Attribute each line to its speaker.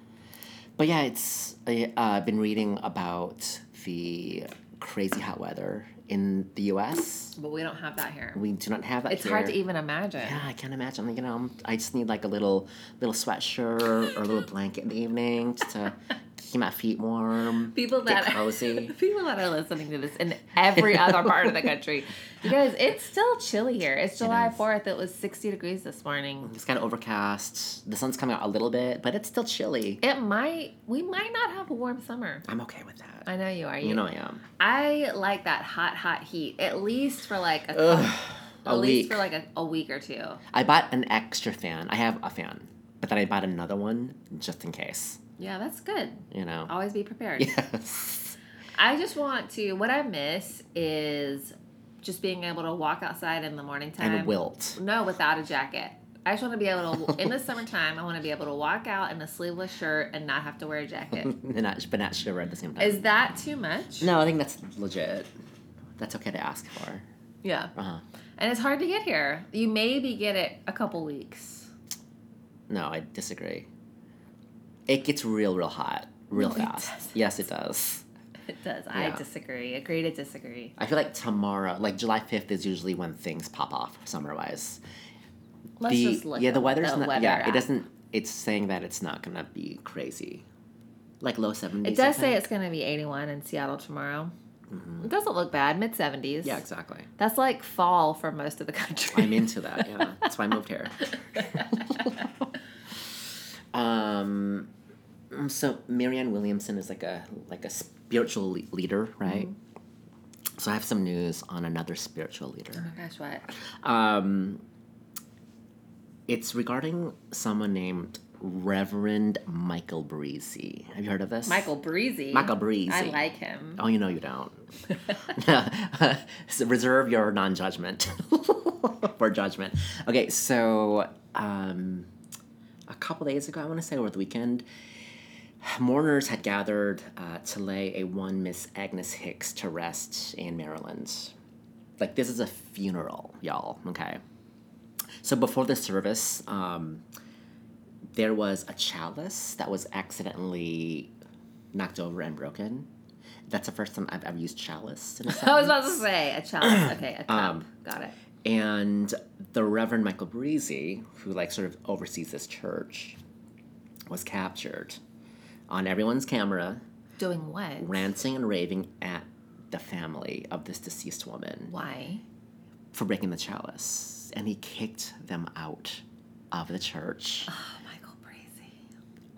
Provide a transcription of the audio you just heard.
Speaker 1: but yeah it's I, uh, i've been reading about the crazy hot weather in the us
Speaker 2: But we don't have that here.
Speaker 1: we do not have that
Speaker 2: it's hard to
Speaker 1: here.
Speaker 2: even imagine.
Speaker 1: yeah i can't imagine you know I'm- i just need like a little little sweatshirt or a little blanket in the evening just to keep my feet warm
Speaker 2: People
Speaker 1: Get
Speaker 2: that
Speaker 1: cozy.
Speaker 2: people that are listening to this in every other part of the country, you guys, it's still chilly here. It's July
Speaker 1: is.
Speaker 2: fourth. It was sixty degrees this morning.
Speaker 1: it's kind of overcast the sun's coming out a little bit but it's still chilly
Speaker 2: It might we might not have a warm summer.
Speaker 1: i'm okay with that
Speaker 2: I know you are. You,
Speaker 1: you know i am
Speaker 2: I like that hot, hot heat at least for like a,
Speaker 1: Ugh,
Speaker 2: at
Speaker 1: a
Speaker 2: least
Speaker 1: week.
Speaker 2: for like a, a week or two.
Speaker 1: I bought an extra fan. I have a fan, but then I bought another one just in case.
Speaker 2: Yeah, that's good.
Speaker 1: You know.
Speaker 2: Always be prepared.
Speaker 1: Yes.
Speaker 2: I just want to. What I miss is just being able to walk outside in the morning time.
Speaker 1: And wilt.
Speaker 2: No, without a jacket. I just want to be able to, in the summertime, I want to be able to walk out in a sleeveless shirt and not have to wear a jacket.
Speaker 1: and not, but not shiver at the same time.
Speaker 2: Is that too much?
Speaker 1: no, I think that's legit. That's okay to ask for.
Speaker 2: Yeah.
Speaker 1: Uh huh.
Speaker 2: And it's hard to get here. You maybe get it a couple weeks.
Speaker 1: No, I disagree. It gets real, real hot, real
Speaker 2: No, it
Speaker 1: fast. yes, it does.
Speaker 2: It does. I
Speaker 1: Yeah.
Speaker 2: disagree. Agree to disagree.
Speaker 1: I feel like tomorrow, like July fifth, is usually when things pop off summer wise.
Speaker 2: Let's
Speaker 1: the,
Speaker 2: just look.
Speaker 1: yeah, the
Speaker 2: up
Speaker 1: weather's not.
Speaker 2: weather
Speaker 1: yeah,
Speaker 2: app.
Speaker 1: it doesn't. It's saying that it's not gonna be crazy, like low seventies.
Speaker 2: It does say it's going to be 81 in Seattle tomorrow. It doesn't look bad. Mid 70s.
Speaker 1: Yeah, exactly.
Speaker 2: That's like fall for most of the country.
Speaker 1: I'm into that. Yeah, that's why I moved here.
Speaker 2: Oh
Speaker 1: um, so Marianne Williamson is like a like a spiritual le- leader, right?
Speaker 2: Mm-hmm.
Speaker 1: So I have some news on another spiritual
Speaker 2: oh
Speaker 1: leader.
Speaker 2: my gosh, what?
Speaker 1: Um, it's regarding someone named Reverend Michael Breezy. Have you heard of this?
Speaker 2: Michael Breezy.
Speaker 1: Michael Breezy.
Speaker 2: I like him.
Speaker 1: Oh, you know you don't. So reserve your non judgment for judgment. Okay, so um, a couple days ago, I want to say over the weekend, mourners had gathered uh, to lay a one Miss Agnes Hicks to rest in Maryland. Like, this is a funeral, y'all, okay? So before the service, um, there was a chalice that was accidentally knocked over and broken. That's the first time I've ever used chalice in a
Speaker 2: I was
Speaker 1: sentence.
Speaker 2: about to say a chalice. Okay, a cup.
Speaker 1: Um,
Speaker 2: Got it.
Speaker 1: and the Reverend Michael Breezy, who like sort of oversees this church, was captured on everyone's camera,
Speaker 2: Doing what?
Speaker 1: ranting and raving at the family of this deceased woman
Speaker 2: Why?
Speaker 1: for breaking the chalice. And he kicked them out of the church.
Speaker 2: Oh, Michael Brazy.